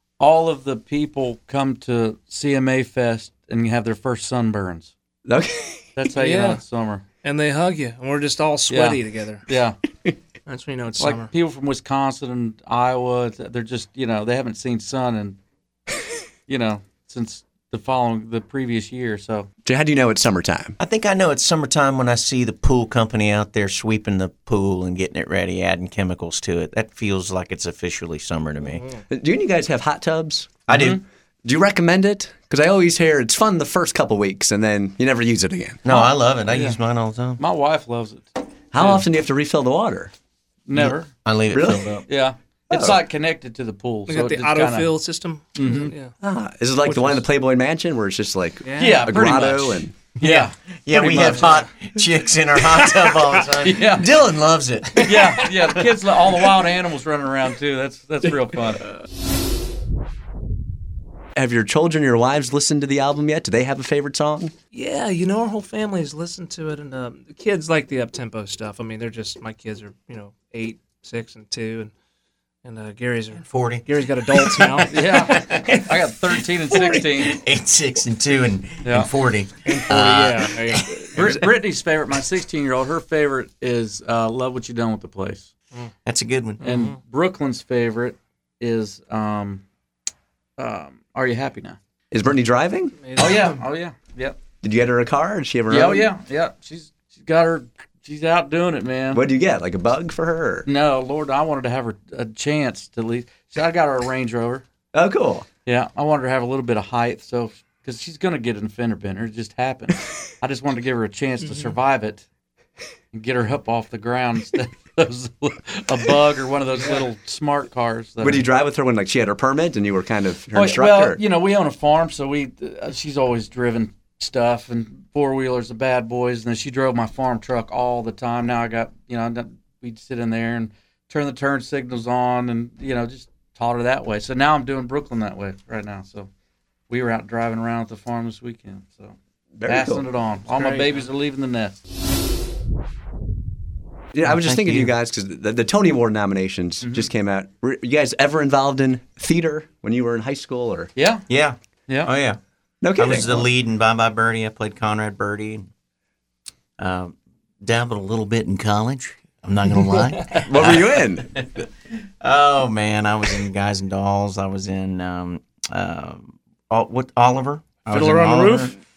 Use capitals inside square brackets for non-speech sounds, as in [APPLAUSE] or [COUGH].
all of the people come to CMA Fest and have their first sunburns. Okay. [LAUGHS] That's how you know Yeah. it's summer. and they hug you, and we're just all sweaty Yeah. together. Yeah, That's when you know it's like summer. people from Wisconsin and Iowa. it's- They're just you know they haven't seen sun and you know since the following the previous year. So Jay, How do you know it's summertime? I think I know it's summertime when I see the pool company out there sweeping the pool and getting it ready, adding chemicals to it. That feels like it's officially summer to me. Mm-hmm. Do you guys have hot tubs? I do. Do you recommend it? Because I always hear it's fun the first couple weeks and then you never use it again. No, I love it. I use mine all the time. my wife loves it. How often do you have to refill the water? Never. I leave it Really? filled up. Yeah. It's like connected to the pool. We so got the it just kinda- autofill system. Yeah. Ah, is it like the one in the Playboy Mansion where it's just like Yeah, a pretty grotto much. and Yeah. [LAUGHS] Yeah, Pretty we have much. hot chicks in our hot tub all the time. [LAUGHS] Yeah. Dylan loves it. yeah, yeah. The kids, all the wild animals running around too. That's that's real fun. have your children, your wives listened to the album yet? Do they have a favorite song? Yeah, you know, our whole family has listened to it, and um, the kids like the up tempo stuff. I mean, they're just my kids are you know eight, six, and two, and and uh, Gary's are 40. Gary's got adults now. Yeah, I got thirteen and sixteen. 8, 6, and 2, and, Uh, Yeah. and 40. yeah, there you go. Brit- Brittany's favorite, my sixteen-year-old, her favorite is uh, "Love What You Done with the Place," That's a good one. and Brooklyn's favorite is um, um, "Are You Happy Now?" Is Brittany driving? Oh yeah, oh yeah, yep, Did you get her a car? Did she have her yeah, oh own? yeah, yeah. She's she's got her, she's out doing it, man. What do you get? Like a bug for her? No, Lord, I wanted to have her a chance to leave. So I got her a Range Rover. Oh, cool. Yeah, I wanted her to have a little bit of height, so because she's gonna get an fender bender, it just happened. I just wanted to give her a chance to survive it and get her up off the ground instead of [LAUGHS] those, a bug or one of those little smart cars. That Would you are- drive with her when like she had her permit and you were kind of her Oh, instructor? Well, you know, we own a farm, so we uh, she's always driven stuff and four wheelers, the bad boys, and then she drove my farm truck all the time. Now I got you know I- we'd sit in there and turn the turn signals on, and you know just taught her that way. So now I'm doing Brooklyn that way right now. So we were out driving around at the farm this weekend. So. Very passing cool. it on. All my great. babies are leaving the nest. Yeah, I was just Thank thinking of you you. guys because the, the Tony Award nominations just came out. Were you guys ever involved in theater when you were in high school or? Yeah, Yeah. yeah. Oh, yeah. No I kidding. was the lead in Bye Bye Birdie. I played Conrad Birdie. And, uh, dabbled a little bit in college. I'm not going [LAUGHS] to lie. what were you in? oh, man. I was in Guys and Dolls. I was in um, uh, Ol- what Oliver. I was Fiddler in on the Oliver. Roof?